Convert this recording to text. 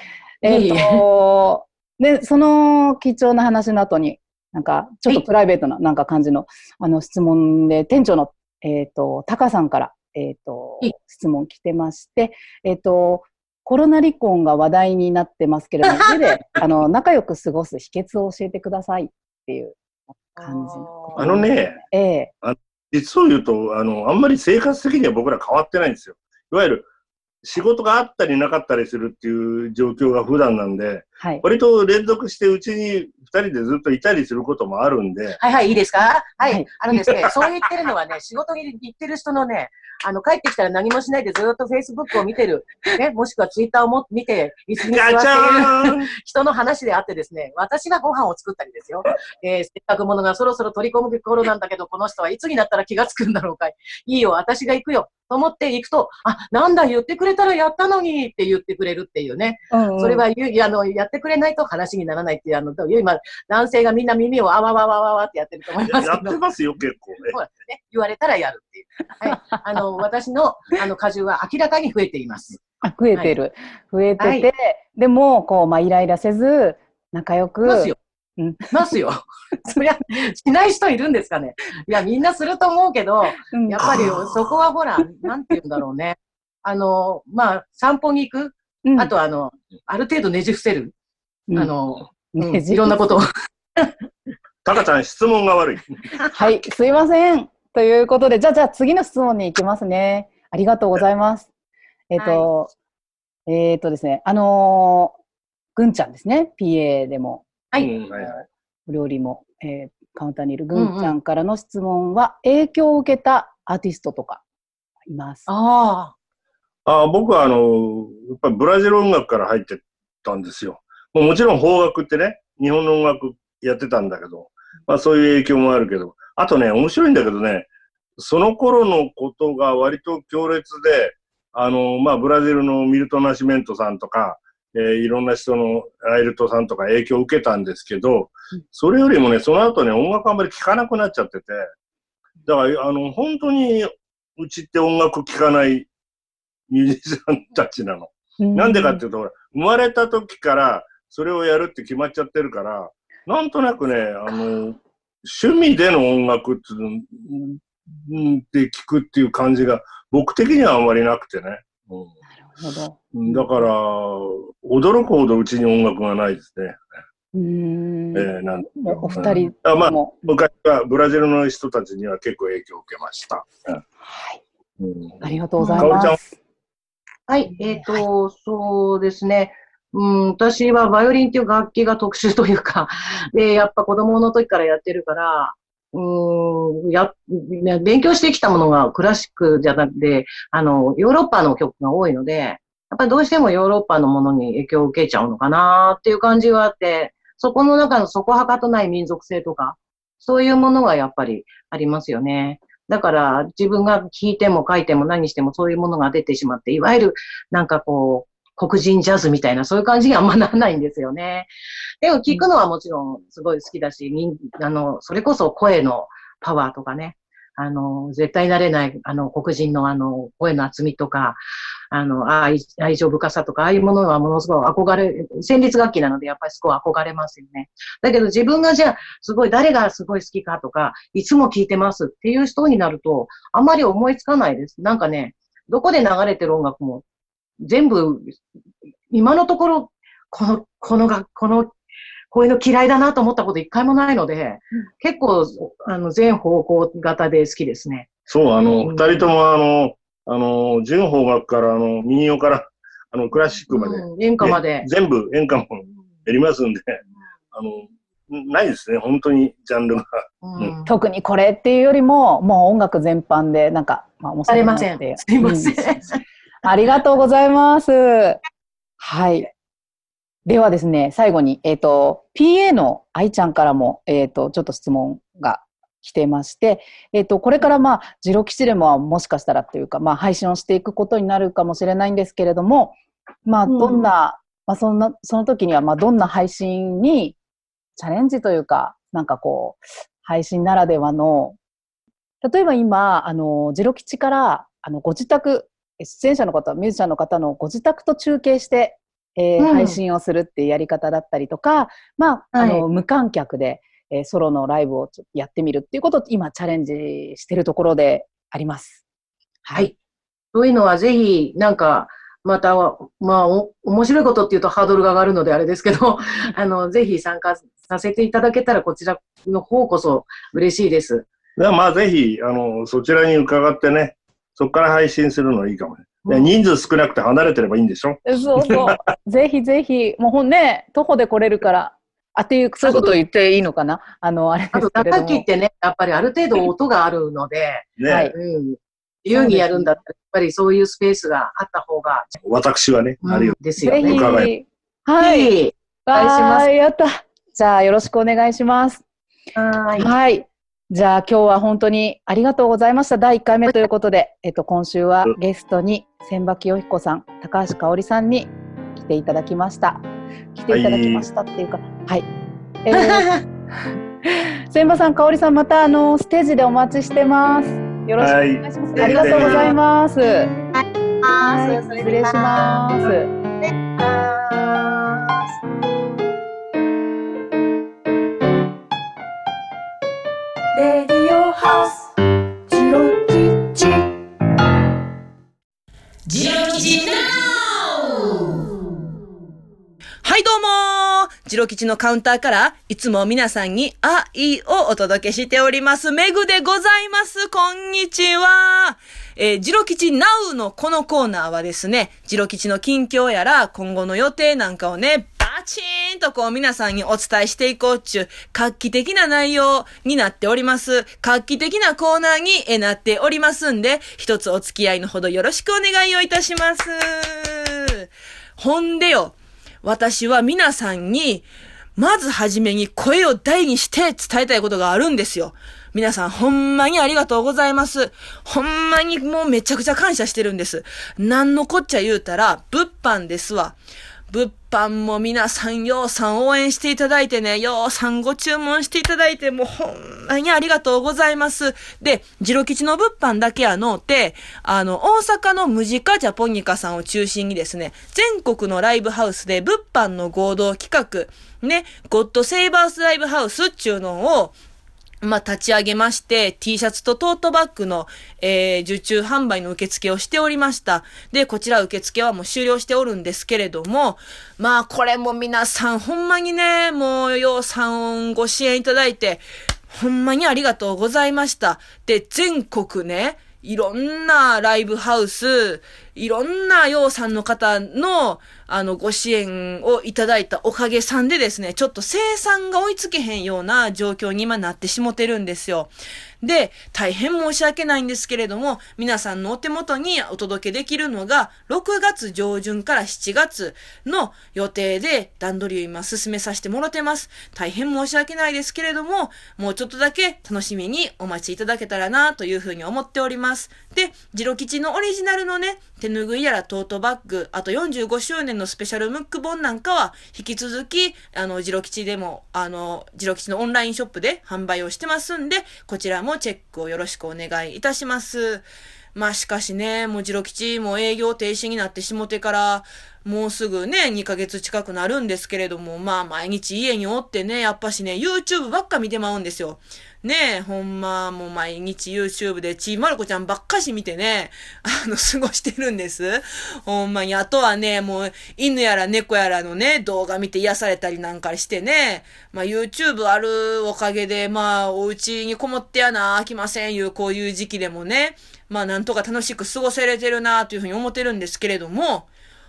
えっと、で、その貴重な話の後に、なんか、ちょっとプライベートななんか感じの、あの、質問で、店長の、えっ、ー、と、タカさんから、えっ、ー、と、質問来てまして、えっ、ー、と、コロナ離婚が話題になってますけれども、家であの仲良く過ごす秘訣を教えてくださいっていう感じあのね、ええ、あ実を言うとあの、あんまり生活的には僕ら変わってないんですよ。いわゆる仕事があったりなかったりするっていう状況が普段なんで、はい、割と連続してうちに二人でずっといたりすることもあるんで。はいはい、いいですか？はい。はい、あのですね、そう言ってるのはね、仕事に行ってる人のね、あの、帰ってきたら何もしないでずっと Facebook を見てる、ね、もしくは Twitter をも見て、椅子に座っている 人の話であってですね、私がご飯を作ったりですよ。えー、せっかくものがそろそろ取り込む頃なんだけど、この人はいつになったら気がつくんだろうかい。いいよ、私が行くよ。と思って行くと、あ、なんだ、言ってくれたらやったのにって言ってくれるっていうね。うんうん、それはあの、やってくれないと話にならないっていう、あの、今、男性がみんな耳をあわわわわわってやってると思いますけど。やってますよ、結構ね。ね言われたらやるっていう。はい。あの、私の、あの、果汁は明らかに増えています。あ、増えてる。はい、増えてて、はい、でも、こう、まあ、イライラせず、仲良く。ますよ。うん、ますよ。そりゃ、しない人いるんですかね。いや、みんなすると思うけど、うん、やっぱりそこはほら、なんて言うんだろうね。あの、まあ、散歩に行く？うん、あと、あの、ある程度ねじ伏せる？あの、いろんなことを。タカちゃん、質問が悪い。はい、すいません。ということで、じゃあ、じゃあ次の質問に行きますね。ありがとうございます。えっ、ー、と、はい、えっ、ー、とですね、あのー、ぐんちゃんですね、PA でも。はい。お料理も、えー、カウンターにいるぐんちゃんからの質問は、うんうん、影響を受けたアーティストとかいますああ。僕はあの、やっぱりブラジル音楽から入ってたんですよ。ももちろん邦楽ってね、日本の音楽やってたんだけど、まあそういう影響もあるけど、あとね、面白いんだけどね、その頃のことが割と強烈で、あの、まあブラジルのミルト・ナシメントさんとか、えー、いろんな人のアイルトさんとか影響を受けたんですけど、それよりもね、その後ね、音楽あんまり聴かなくなっちゃってて、だから、あの、本当にうちって音楽聴かないミュージシャンたちなの。なんでかっていうと、生まれた時からそれをやるって決まっちゃってるから、なんとなくね、あの、趣味での音楽ってで聞くっていう感じが僕的にはあんまりなくてね。うん、なるほど。だから、驚くほどうちに音楽がないですね。うん。えー、なんお二人あまあ、昔はブラジルの人たちには結構影響を受けました。はい。うん、ありがとうございます。は？い、えっ、ー、と、はい、そうですね。うん、私はバイオリンっていう楽器が特殊というか、で、やっぱ子供の時からやってるから、うん、や、勉強してきたものがクラシックじゃなくて、あの、ヨーロッパの曲が多いので、やっぱりどうしてもヨーロッパのものに影響を受けちゃうのかなっていう感じはあって、そこの中の底はかとない民族性とか、そういうものがやっぱりありますよね。だから自分が聞いても書いても何してもそういうものが出てしまって、いわゆるなんかこう、黒人ジャズみたいなそういう感じにはあんまならないんですよね。でも聞くのはもちろんすごい好きだし、あの、それこそ声のパワーとかね、あの、絶対なれない、あの、黒人のあの、声の厚みとか、あの、愛愛情深さとか、ああいうものはものすごい憧れ、旋律楽器なのでやっぱりすごい憧れますよね。だけど自分がじゃあ、すごい誰がすごい好きかとか、いつも聴いてますっていう人になると、あんまり思いつかないです。なんかね、どこで流れてる音楽も、全部、今のところ、この、このが、このこういうの嫌いだなと思ったこと一回もないので、うん、結構、あの、全方向型で好きですね。そう、あの、二、うん、人ともあの、あの、純法学から、あの、民謡から、あの、クラシックまで、うん、演歌まで、全部演歌もやりますんで、あの、ないですね、本当に、ジャンルが。うん、特にこれっていうよりも、もう音楽全般で、なんか、まあ、面白いなって。すいません。ありがとうございます。はい。ではですね、最後に、えっ、ー、と、PA の愛ちゃんからも、えっ、ー、と、ちょっと質問が来てまして、えっ、ー、と、これからまあ、ジロ吉でももしかしたらというか、まあ、配信をしていくことになるかもしれないんですけれども、まあ、どんな、うん、まあ、そんな、その時には、まあ、どんな配信にチャレンジというか、なんかこう、配信ならではの、例えば今、あの、ジロ吉から、あの、ご自宅、出演者の方、ミュージシャンの方のご自宅と中継してえー、うん、配信をするっていうやり方だったりとか、まあ、あの、無観客で、えー、ソロのライブをやってみるっていうことを今チャレンジしてるところであります。はい。そういうのはぜひ、なんか、また、まあ、お、面白いことっていうとハードルが上がるのであれですけど、あの、ぜひ参加させていただけたら、こちらの方こそ嬉しいです。では、まあ、ぜひ、あの、そちらに伺ってね、そこから配信するのいいかもね。人数少なくて離れてればいいんでしょ？そうそう。ぜひぜひ、もうほんね、徒歩で来れるから、あっていう、そういうこと言っていいのかな？あの、あれですけれども。あと、打ってね、やっぱりある程度音があるので、ね、はい。うん。自由にやるんだったら、やっぱりそういうスペースがあった方が。私はね、あるよ。ですよね。ぜひ。はい。お願いします。やった。じゃあ、よろしくお願いします。はい。はい。じゃあ今日は本当にありがとうございました。第1回目ということで、えっと、今週はゲストに千葉清彦さん、高橋香織さんに来ていただきました。来ていただきましたっていうか、はい。えー、千葉さん、香織さん、またあのステージでお待ちしてます。よろしくお願いします。はい、ありがとうございます。はい、失礼します。レディオハウスジロキチジロキチはいどうもジロ吉のカウンターからいつも皆さんに愛をお届けしております。メグでございます。こんにちは。えー、ジロ吉ナウのこのコーナーはですね、ジロ吉の近況やら今後の予定なんかをね、バチーンとこう皆さんにお伝えしていこうっちゅう画期的な内容になっております。画期的なコーナーになっておりますんで、一つお付き合いのほどよろしくお願いをいたします。ほんでよ、私は皆さんに、まずはじめに声を大にして伝えたいことがあるんですよ。皆さん、ほんまにありがとうございます。ほんまにもうめちゃくちゃ感謝してるんです。なんのこっちゃ言うたら、物販ですわ。物販も皆さん、ようさん応援していただいてね、ようさんご注文していただいて、もうほんまにありがとうございます。で、ジロ吉の物販だけやのって、あの、大阪のムジカジャポニカさんを中心にですね、全国のライブハウスで物販の合同企画、ね、ゴッドセイバースライブハウスっていうのを、まあ、立ち上げまして、T シャツとトートバッグの、えー、受注販売の受付をしておりました。で、こちら受付はもう終了しておるんですけれども、まあ、これも皆さん、ほんまにね、もう、ようさんご支援いただいて、ほんまにありがとうございました。で、全国ね、いろんなライブハウス、いろんな洋さんの方の、あの、ご支援をいただいたおかげさんでですね、ちょっと生産が追いつけへんような状況に今なってしもてるんですよ。で、大変申し訳ないんですけれども、皆さんのお手元にお届けできるのが、6月上旬から7月の予定で段取りを今進めさせてもらってます。大変申し訳ないですけれども、もうちょっとだけ楽しみにお待ちいただけたらなというふうに思っております。で、ジロ吉のオリジナルのね、手ぬぐいやらトートバッグ、あと45周年のスペシャルムック本なんかは、引き続き、あの、ジロ吉でも、あの、ジロ吉のオンラインショップで販売をしてますんで、こちらもチェックをよろしくお願いいたします。まあしかしね、もうジロ吉も営業停止になってしもてから、もうすぐね、2ヶ月近くなるんですけれども、まあ毎日家におってね、やっぱしね、YouTube ばっか見てまうんですよ。ねえ、ほんま、もう毎日 YouTube でちーまる子ちゃんばっかし見てね、あの、過ごしてるんです。ほんまに、あとはね、もう、犬やら猫やらのね、動画見て癒されたりなんかしてね、まあ YouTube あるおかげで、まあ、お家にこもってやな、飽きませんいう、こういう時期でもね、まあなんとか楽しく過ごせれてるな、というふうに思ってるんですけれども、